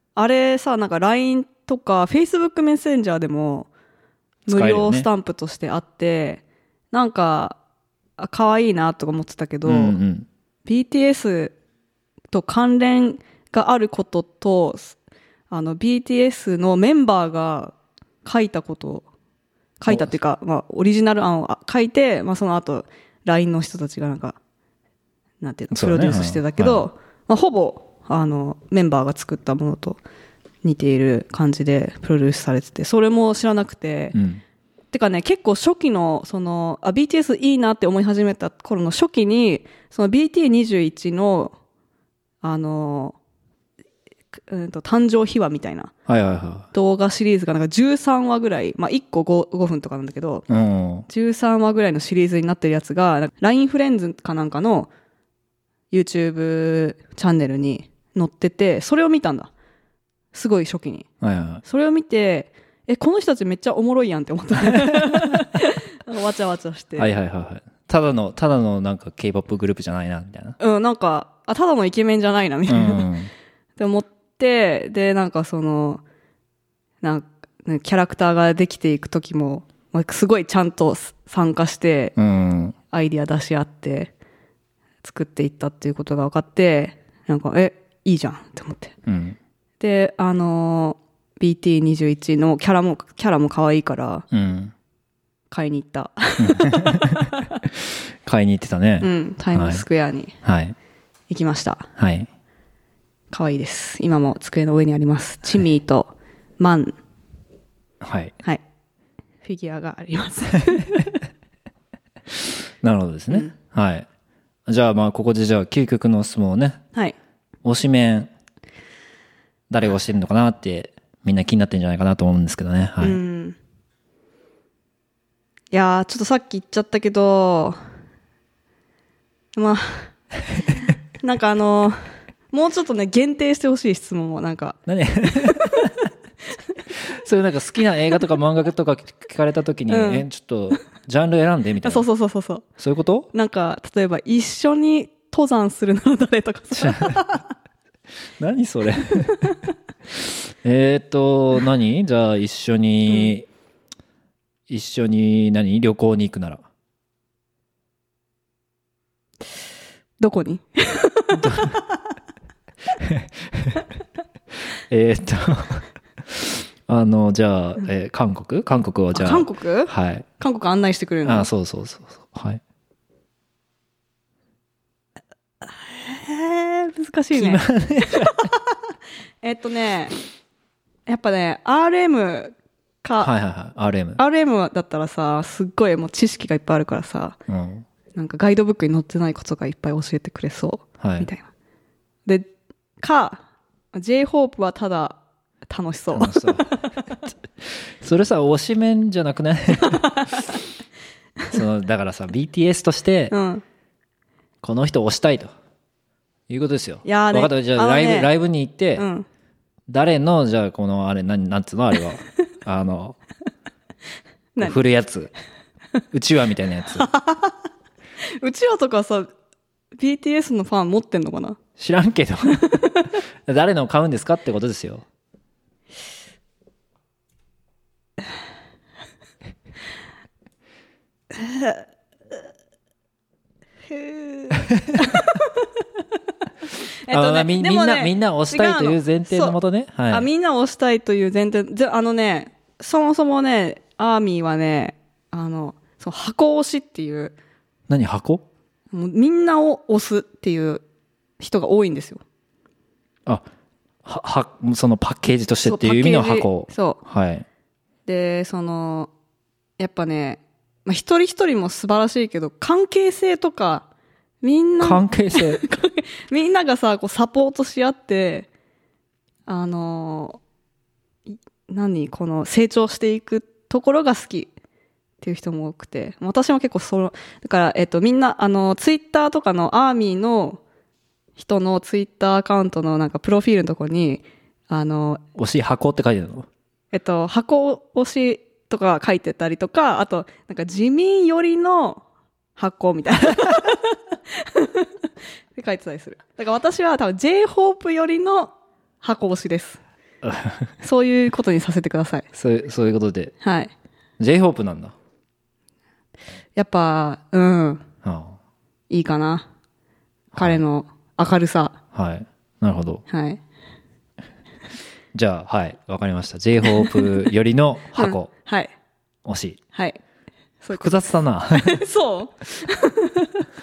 あれさ、なんか LINE とか Facebook メッセンジャーでも無使えるよ料ねスタンプとしてあって、なんか、あ可愛いなとか思ってたけど、うんうん。 BTS と関連があることと、あの BTS のメンバーが書いたこと、書いたっていうか、まあオリジナル案をあ書いて、まあその後 LINE の人たちがなんか、なんていうの、そプうだロねデュースしてたけど、うんまあほぼ、あの、メンバーが作ったものと似ている感じでプロデュースされてて、それも知らなくて、うん。てかね、結構初期の、その、あ、BTS いいなって思い始めた頃の初期に、その BT21 の、あの、くうんと、誕生秘話みたいなはいはいは動画シリーズがなんか13話ぐらい、まあ1個 5, 5分とかなんだけど、い。うん。 13話ぐらいのシリーズになってるやつが、なんか LINE フレンズかなんかの YouTube チャンネルに載ってて、それを見たんだ。すごい初期に。はいはいはい。それを見て、え、この人たちめっちゃおもろいやんって思 った。なんかわちゃわちゃして。はいはいはいはい。ただの、ただのなんか K-POP グループじゃないな、みたいな。うん、なんか、あ、ただのイケメンじゃないな、みたういんな。うっん。て思って、で、なんかその、なんか、ねキャラクターができていく時も、まあ、すごいちゃんと参加して、うんうん。アイディア出し合って、作っていったっていうことが分かって、なんか、え、いいじゃんって思って。うん。で、あの、BT21 のキャラも、キャラも可愛いから、うん。買いに行った。買いに行ってたね。うん、タイムズスクエアにはい。行きました。はい。可愛いです。今も机の上にあります。チミーとマン、はい。はい。フィギュアがあり ます。なるほどですね。はい。じゃあまあ、ここでじゃあ、究極の質問をね、はい。推しメン、誰が推してるのかなって、みんな気になってるんじゃないかなと思うんですけどね。はい。うん。いやー、ちょっとさっき言っちゃったけど、 まあ、なんかあの、もうちょっとね、限定してほしい質問を、なんか、何 そういうなんか好きな映画とか漫画とか聞かれた時に、うんえ、ちょっと、ジャンル選んでみたあいな。そうそうそうそうそう。そういうことなんか、例えば、一緒に登山するなら誰とかさ、何それ えーっと、何じゃあ一緒に、一緒に何旅行に行くなら。どこにえーっと、 あの、じゃあ、えー韓国韓国をあじゃあ。韓国はい。韓国案内してくれるのあ、そうそうそうそう。はい。えー、難しいね。 えっとね、やっぱね、RM か、はいはいはい。RM。 RM だったらさ、すっごいもう知識がいっぱいあるからさ、うん。なんかガイドブックに載ってないことがいっぱい教えてくれそう、はいみたいな。で、か、J-Hope はただ楽しそう。楽しそう それさ推しメンじゃなくない そのだからさ BTS としてうん。この人推したいということですよ。いやーね分かった。じゃああ、のラねイブ、ライブに行って、うん。誰の、じゃあ、この、あれ、なん、なんつうのあれは。あの、 何振るやつ。うちわみたいなやつ。うちらとかさ、BTS のファン持ってんのかな知らんけど。 誰のを買うんですかってことですよ。えっとねあみでもみねんな、みんな押したいという前提のもとね。違うのはあい。みんな押したいという前提ぜあのねそもそもねアーミーはねあのそう箱押しっていう何、箱もうみんなを押すっていう人が多いんですよあ、は、は、そのパッケージとしてっていう意味の箱そうパッケージ。そうはい。でそのやっぱね、まあ、一人一人も素晴らしいけど関係性とかみんな関係性。 みんながさこうサポートし合ってあのい何この成長していくところが好きっていう人も多くて私も結構そのだから、えっと、みんなあのツイッターとかのアーミーの人のツイッターアカウントのなんかプロフィールのとこにあの推し箱って書いてあるの えっと、箱押しとか書いてたりとか、あと、なんか自民寄りの箱みたいな。 って書いてたりする。だから私は多分 J-Hope 寄りの箱押しです。そういうことにさせてください。そういう、そういうことで。はい。 J-Hope なんだ。やっぱ、うん、あいいかな。彼の明るさ。あはい。なるほど。はい。じゃあ、はい。わかりました。J-Hope よりのうん箱、はい。推し。はい。 そういうこ複雑だな。 とそう